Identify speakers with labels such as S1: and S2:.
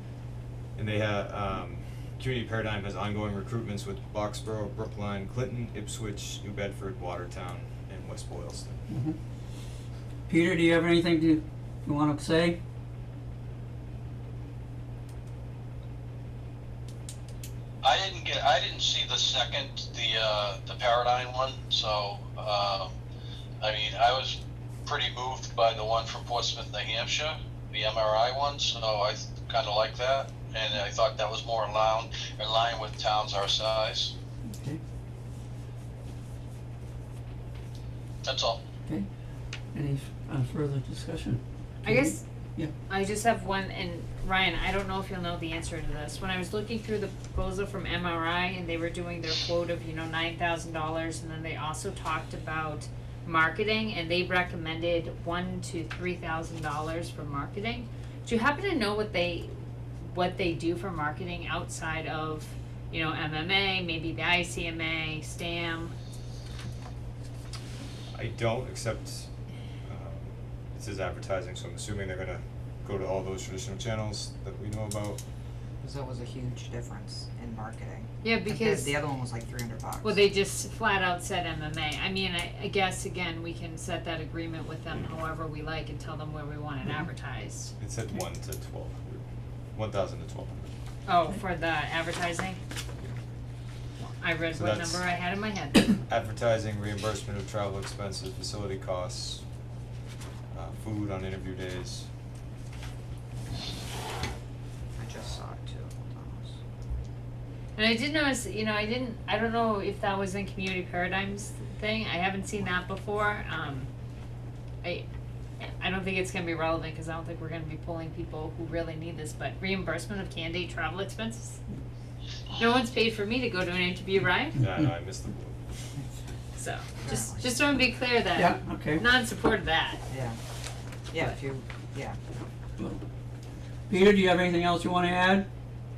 S1: And they have, um, Community Paradigm has ongoing recruitments with Boxborough, Brookline, Clinton, Ipswich, New Bedford, Watertown, and West Boylston.
S2: Mhm. Peter, do you have anything to, you wanna say?
S3: I didn't get, I didn't see the second, the, uh, the Paradigm one, so, um, I mean, I was pretty moved by the one from Portsmouth, New Hampshire, the MRI one, so I kinda like that, and I thought that was more in line, in line with towns our size,
S2: Okay,
S3: that's all.
S2: okay. Any f- uh, further discussion?
S4: I guess.
S2: Yeah.
S4: I just have one, and Ryan, I don't know if you'll know the answer to this. When I was looking through the proposal from MRI and they were doing their quote of, you know, nine thousand dollars, and then they also talked about marketing, and they recommended one to three thousand dollars for marketing. Do you happen to know what they, what they do for marketing outside of, you know, MMA, maybe the ICMA, STAM?
S1: I don't, except, um, it says advertising, so I'm assuming they're gonna go to all those traditional channels that we know about.
S5: Cause that was a huge difference in marketing.
S4: Yeah,
S5: Compared-
S4: because.
S5: The other one was like three hundred bucks.
S4: Well, they just flat out said MMA. I mean, I, I guess again, we can set that agreement with them however we like and tell them where we
S1: Mm-hmm.
S4: want it advertised.
S1: It said one to twelve hundred, one thousand to twelve hundred.
S4: Oh, for the advertising? I read
S1: So
S4: what
S1: that's-
S4: number I had in my head.
S1: Advertising, reimbursement of travel expenses, facility costs, uh, food on interview days.
S5: I just saw it too, hold on, let's-
S4: And I did notice, you know, I didn't, I don't know if that was in Community Paradigms thing. I haven't seen that before. Um, I, I don't think it's gonna be relevant because I don't think we're gonna be pulling people who really need this, but reimbursement of candidate travel expenses? No one's paid for me to go to an interview, right?
S1: Yeah, I know, I missed the blue.
S4: So, just,
S5: Apparently.
S4: just want to be clear that
S2: Yeah, okay.
S4: not support of that.
S5: yeah. Yeah, if you, yeah.
S2: Peter, do you have anything else you wanna add?